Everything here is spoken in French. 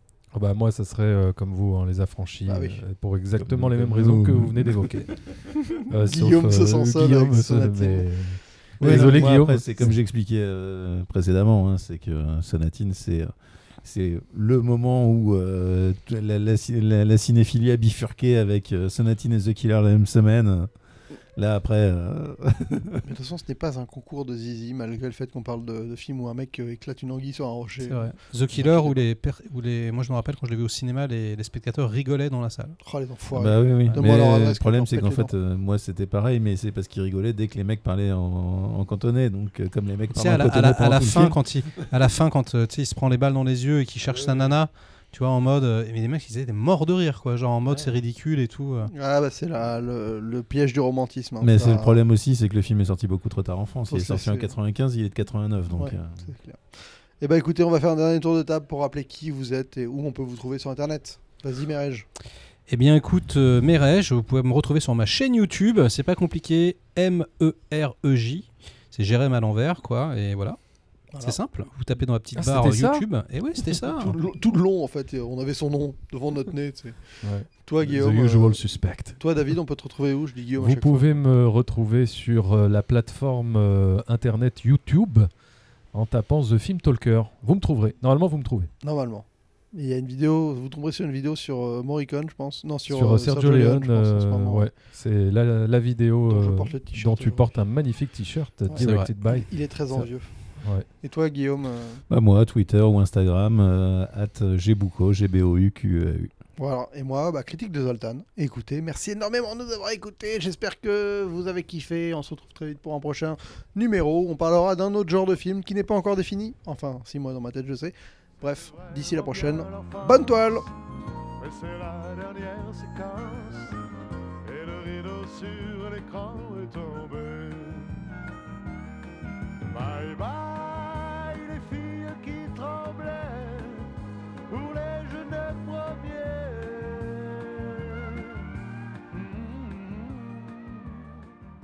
Ah bah, moi, ça serait euh, comme vous, hein, les affranchis, Ah oui. euh, pour exactement les mêmes Comme raisons nous. que vous venez d'évoquer. Euh, Guillaume se sent seul Guillaume avec se- Sonatine. mais- Ouais, Désolé, non, moi, Guillaume. après, C'est comme j'expliquais euh, précédemment, hein, c'est que euh, Sonatine, c'est euh, c'est le moment où euh, t- la, la ci- la- la cinéphilie a bifurqué avec euh, Sonatine et The Killer la même semaine. Là après, euh, Mais de toute façon, ce n'est pas un concours de zizi, malgré le fait qu'on parle de, de film où un mec euh, éclate une anguille sur un rocher. C'est vrai. The Killer, où les, per- où les. Moi, je me rappelle quand je l'ai vu au cinéma, les, les spectateurs rigolaient dans la salle. Oh les enfoirés. bah oui, oui. Donne-moi Mais leur adresse le que problème je c'est leur qu'en pète fait, euh, moi c'était pareil, mais c'est parce qu'ils rigolaient dès que les mecs parlaient en, en cantonais. Donc euh, comme les mecs Tu sais, parlaient en à la, à la- cantonais à pendant la tout le fin, film, quand il, à la fin, quand euh, tu sais, il se prend les balles dans les yeux et qu'il cherche sa nana, tu vois, en mode. euh, Mais les mecs, ils étaient morts de rire, quoi. Genre en mode, c'est ridicule et tout. euh. Ah bah c'est la- le, le piège du romantisme. hein, Mais ça, c'est le problème aussi, c'est que le film est sorti beaucoup trop tard en France. Faut Il est se sorti en laisser. 95, il est de 89, donc. Ouais, euh, c'est clair. Eh bah écoutez, on va faire un dernier tour de table pour rappeler qui vous êtes et où on peut vous trouver sur internet. Vas-y, Mérège. Eh bien, écoute, euh, Merège, vous pouvez me retrouver sur ma chaîne YouTube. C'est pas compliqué. E M-E-R-E-J. C'est Jérém à l'envers, quoi. Et voilà. Voilà. C'est simple. Vous tapez dans la petite Ah, barre c'était ça YouTube. Et oui, c'était ça. Tout, le long- tout le long, en fait, et on avait son nom devant notre nez. tu sais. Ouais. Toi, Guillaume. The euh, usual suspect. Toi, David, on peut te retrouver où Je dis Guillaume à Vous chaque fois. pouvez me retrouver sur euh, la plateforme euh, internet YouTube en tapant The Film Talker. Vous me trouverez. Normalement, vous me trouvez. Normalement. Il y a une vidéo, vous tomberez sur une vidéo sur euh, Morricone, je pense. Non, sur, Sur, euh, euh, Sergio Leone, Leone, je pense, en ce euh, moment. ouais. c'est la, la vidéo Dont je euh, porte le t-shirt dont tu aujourd'hui. portes un magnifique t-shirt Ouais. C'est directed by. Il est très Ça- envieux. Ouais. Et toi, Guillaume euh, Bah, moi, Twitter ou Instagram, euh, at gbouco, G-B-O-U-Q-E-U. Voilà, et moi, bah, critique de Zoltan. Écoutez, merci énormément de nous avoir écoutés. J'espère que vous avez kiffé. On se retrouve très vite pour un prochain numéro. On parlera d'un autre genre de film qui n'est pas encore défini. Enfin, si moi, dans ma tête, je sais. Bref, d'ici la prochaine, bonne toile Et c'est la dernière séquence. Et le rideau sur l'écran est tombé. Bye bye. Mm-hmm.